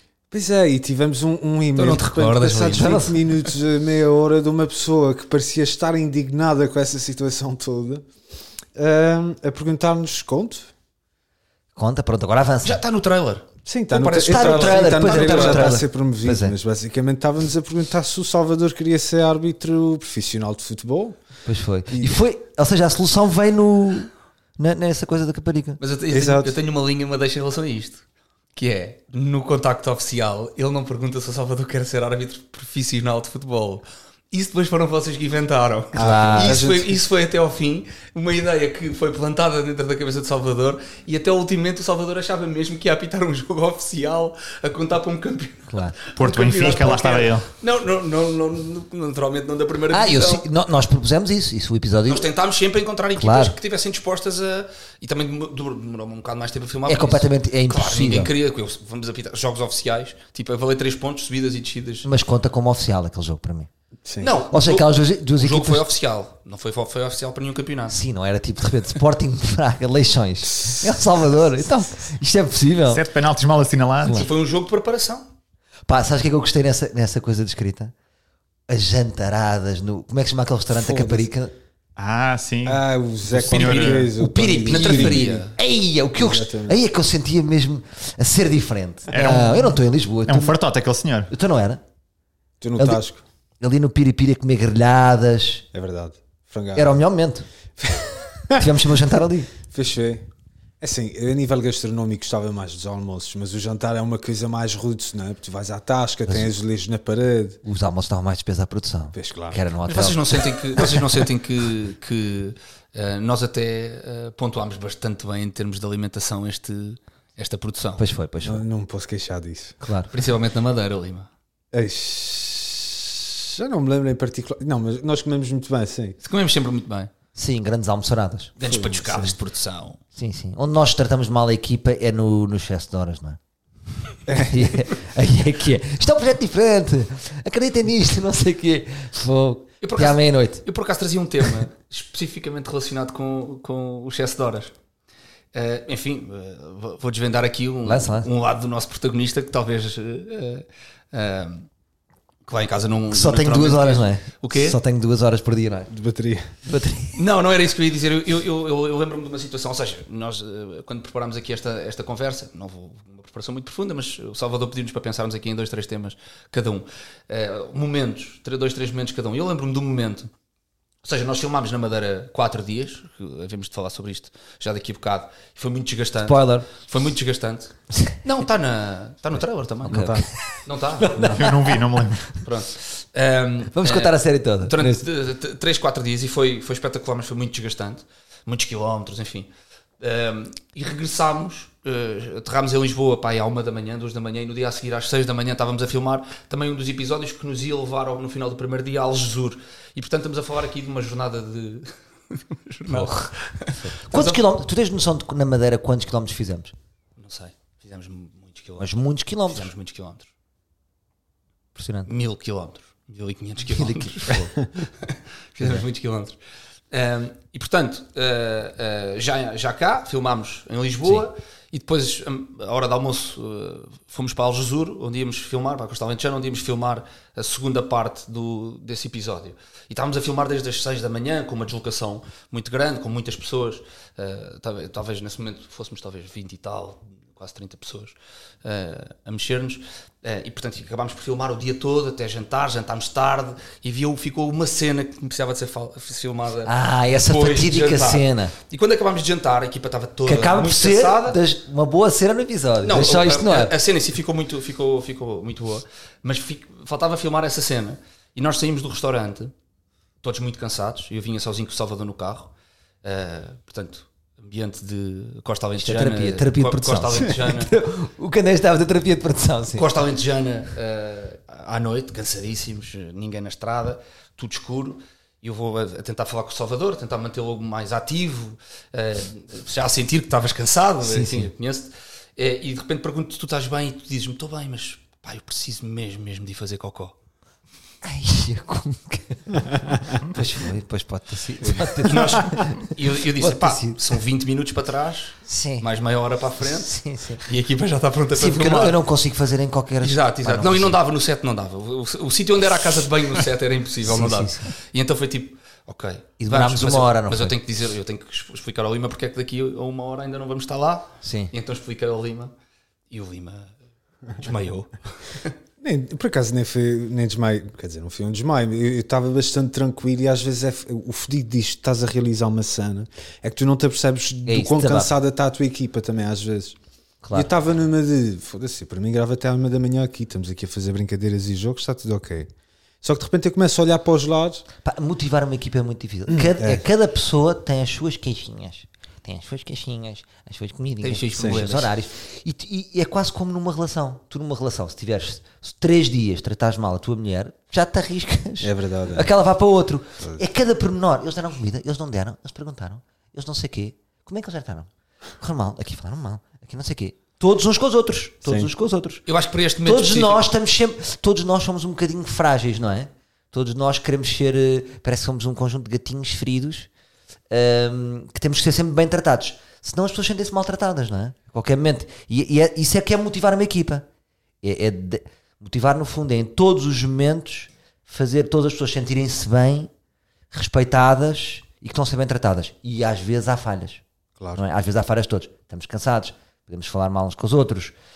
Pois é, e tivemos um, um e-mail não te de repente, recordas, passados Lino? 20 minutos, a meia hora de uma pessoa que parecia estar indignada com essa situação toda ahm, a perguntar-nos conto. Conta, pronto, agora avança. Já está no trailer. Sim, está Não no, tra- parece que está está no sim, trailer, está no pois é, está trailer, no já está a trailer. ser promovido, Pois é. mas basicamente estávamos a perguntar se o Salvador queria ser árbitro profissional de futebol. Pois foi. E foi, ou seja, a solução vem no. na- nessa coisa da caparica. Mas eu, te- eu tenho, Exato. eu tenho uma linha, uma deixa em relação a isto. Que é, no contacto oficial, ele não pergunta se o Salvador quer ser árbitro profissional de futebol. Isso depois foram vocês que inventaram. Claro. E isso, Ah, A gente- foi, isso foi até ao fim uma ideia que foi plantada dentro da cabeça do Salvador e até ao último momento o Salvador achava mesmo que ia apitar um jogo oficial a contar para um campeonato. Claro. Porto um campeonato Benfica, lá estava qualquer. ele. Não, não, não, não, naturalmente não da primeira Ah, eu, divisão. sim- no- nós propusemos isso. Isso o episódio. então- Nós tentámos sempre encontrar equipas Claro. que estivessem dispostas a. E também demor- demorou um bocado mais tempo a filmar. É por isso. completamente- é Claro, ninguém impossível. queria. eu- Vamos apitar jogos oficiais, tipo, a valer 3 pontos, subidas e descidas. Mas conta como oficial aquele jogo para mim. Sim. Não, Ou seja, o- aquelas duas, duas o jogo equipas. foi oficial. Não foi, foi oficial para nenhum campeonato. Sim, não era tipo de repente Sporting de Braga, Leixões, El Salvador. Então, isto é possível. Sete penaltis mal assinalados. E foi um jogo de preparação. Pá, sabes o que é que eu gostei nessa, nessa coisa de escrita? As jantaradas no. Como é que se chama aquele restaurante da Foda-se. Caparica? Ah, sim. Ah, o Zé senhor- Cortez, O piripi na trafaria trafaria. Aí é o que eu gost- Exatamente. Aí é que eu sentia mesmo a ser diferente. Era Não, um- eu não estou em Lisboa. é tu- um fartote aquele senhor. Tu não era? Tu no Ele- Tasco. Ali no piripiri a comer grelhadas. É verdade. Frangado. Era o melhor momento. Tivemos sempre a jantar ali. Fechei. Assim, a nível gastronómico gostava mais dos almoços, mas o jantar é uma coisa mais rude, não é? Porque tu vais à tasca, tens azulejos na parede. Os almoços estavam mais despesa à produção. Pois claro. Que era no Mas hotel. vocês não sentem que, vocês não sentem que, que, eh, nós até eh, pontuámos bastante bem em termos de alimentação este, esta produção. Pois foi, pois foi. Não, não me posso queixar disso. Claro. Principalmente na Madeira, Lima. Eish, já não me lembro em particular. Não, mas nós comemos muito bem, sim. Se comemos sempre muito bem. Sim, grandes almoçoradas. Grandes patuscadas de produção. Sim, sim. Onde nós tratamos de mal a equipa é no, no excesso de horas, não é? Aí é- Aí é que é. Isto é um projeto diferente. Acreditem nisto, não sei o quê. Fogo. Eu, por Até à acaso- meia-noite. Eu por acaso trazia um tema especificamente relacionado com, com o excesso de horas. Eh, enfim, eh, vou- vou desvendar aqui um, Lança, lança. um lado do nosso protagonista que talvez. eh, eh, que lá em casa não. Só tenho duas horas, não é? O quê? Só tenho duas horas por dia, não é? De bateria. Bateria. Não, não era isso que eu ia dizer. Eu, eu- eu- eu- eu lembro-me de uma situação, ou seja, nós eh, quando preparámos aqui esta, esta conversa, não vou uma preparação muito profunda, mas o Salvador pediu-nos para pensarmos aqui em dois, três temas cada um. Eh, momentos, três- dois, três momentos cada um. Eu lembro-me de um momento, ou seja, nós filmámos na Madeira quatro dias, que havíamos de falar sobre isto já daqui a bocado, e foi muito desgastante. Spoiler. Foi muito desgastante. Não, está na- está no trailer também. Não está. Não está? Eu não vi, não me lembro. Pronto. Ahm, Vamos eh, contar a série toda. durante 3, 4 dias e foi, foi espetacular, mas foi muito desgastante. Muitos quilómetros, enfim. Um, e regressámos, eh, aterrámos em Lisboa pá, aí à 1 da manhã, 2 da manhã, e no dia a seguir às 6 da manhã estávamos a filmar também um dos episódios que nos ia levar ao- no final do primeiro dia a Algesur. E portanto estamos a falar aqui de uma jornada de. de uma jornada. Quantos quilómetros? Tu tens noção de que na Madeira quantos quilómetros fizemos? Não sei, fizemos muitos quilómetros. Mas muitos quilómetros. Fizemos muitos quilómetros. Impressionante. mil quilómetros, 1500 quilómetros. Fizemos muitos quilómetros. Um, e portanto, uh, uh, já, já cá, filmámos em Lisboa e depois, um, à hora do almoço, uh, fomos para Algesur, onde íamos filmar, para a Costa Alentejana, onde íamos filmar a segunda parte do, desse episódio. E estávamos a filmar desde as 6 da manhã, com uma deslocação muito grande, com muitas pessoas. Uh, talvez, talvez nesse momento fôssemos talvez 20 e tal, quase 30 pessoas eh, a mexer-nos Eh, e portanto acabámos por filmar o dia todo até jantar, jantámos tarde e viu, ficou uma cena que precisava de ser fal- filmada Ah, essa depois de fatídica jantar. cena. e quando acabámos de jantar a equipa estava toda Que acaba por muito ser cansada das- uma boa cena no episódio. Deixa só a- isto no a, ar. a cena em si ficou muito, ficou, ficou muito boa, mas fi- faltava filmar essa cena. E nós saímos do restaurante, todos muito cansados, eu vinha sozinho com o Salvador no carro, ah, portanto, ambiente de Costa é Alentejana. terapia, terapia de Co- produção. Costa Alentejana, O Candé estava da terapia de produção, sim. Costa Alentejana ah, à noite, cansadíssimos, ninguém na estrada, tudo escuro. E eu vou a, a tentar falar com o Salvador, tentar mantê-lo mais ativo, ah, já a sentir que estavas cansado, enfim, eu conheço-te. Eh, e de repente pergunto te tu estás bem e tu dizes-me estou bem, mas pá, eu preciso mesmo, mesmo de ir fazer cocó. Ai, como que... Pois foi, pois pode ter sido. Pode ter E nós- eu, eu disse, Pode ter pá, sido." são 20 minutos para trás, Sim. mais meia hora para a frente, Sim, sim. e a equipa já está pronta Sim, para porque eu não, filmar. eu não consigo fazer em qualquer... Exato, exato. Ah, não, e não consigo. dava, no set não dava. O, o- o sítio onde era a casa de banho no set era impossível, Sim, não dava. sim, E então foi tipo, ok. E demorámos vamos, mas uma eu- hora, não Mas eu foi? tenho que dizer, eu tenho que exp- explicar ao Lima porque é que daqui a uma hora ainda não vamos estar lá. Sim. E então expliquei ao Lima e o Lima desmaiou. Nem, por acaso nem foi nem desmaio, quer dizer, não foi um desmaio. Eu eu estava bastante tranquilo e às vezes é f- o fodido disto, estás a realizar uma cena, é que tu não te apercebes do isso, quão desabafa. cansada está a tua equipa também, às vezes. Claro. E Eu estava numa de foda-se, para mim grava até à uma da manhã aqui, estamos aqui a fazer brincadeiras e jogos, está tudo ok. Só que de repente eu começo a olhar para os lados, Pá, motivar uma equipa é muito difícil. Cada, é. cada pessoa tem as suas queixinhas. Tem as suas queixinhas, as suas comidinhas, Tem os seus os seus problemas. horários. E, tu- e- e é quase como numa relação. Tu numa relação, se tiveres se três dias tratares mal a tua mulher, já te arriscas. É verdade, é. Aquela vai para outro. É cada pormenor. Eles deram comida, eles não deram, eles perguntaram, eles não sei quê. Como é que eles trataram? Correu mal, aqui falaram mal, aqui não sei quê. Todos uns com os outros. Todos Sim. uns com os outros. Eu acho que para este momento Todos específico- nós estamos sempre, todos nós somos um bocadinho frágeis, não é? Todos nós queremos ser, eh, parece que somos um conjunto de gatinhos feridos ehm, que temos que ser sempre bem tratados. Senão as pessoas sentem-se maltratadas, não é? A qualquer momento. E, e é- isso é que é motivar uma equipa. É, é de- motivar, no fundo, é em todos os momentos fazer todas as pessoas sentirem-se bem, respeitadas e que estão a ser bem tratadas. E às vezes há falhas. Claro. não é? Às vezes há falhas todos. Estamos cansados, podemos falar mal uns com os outros.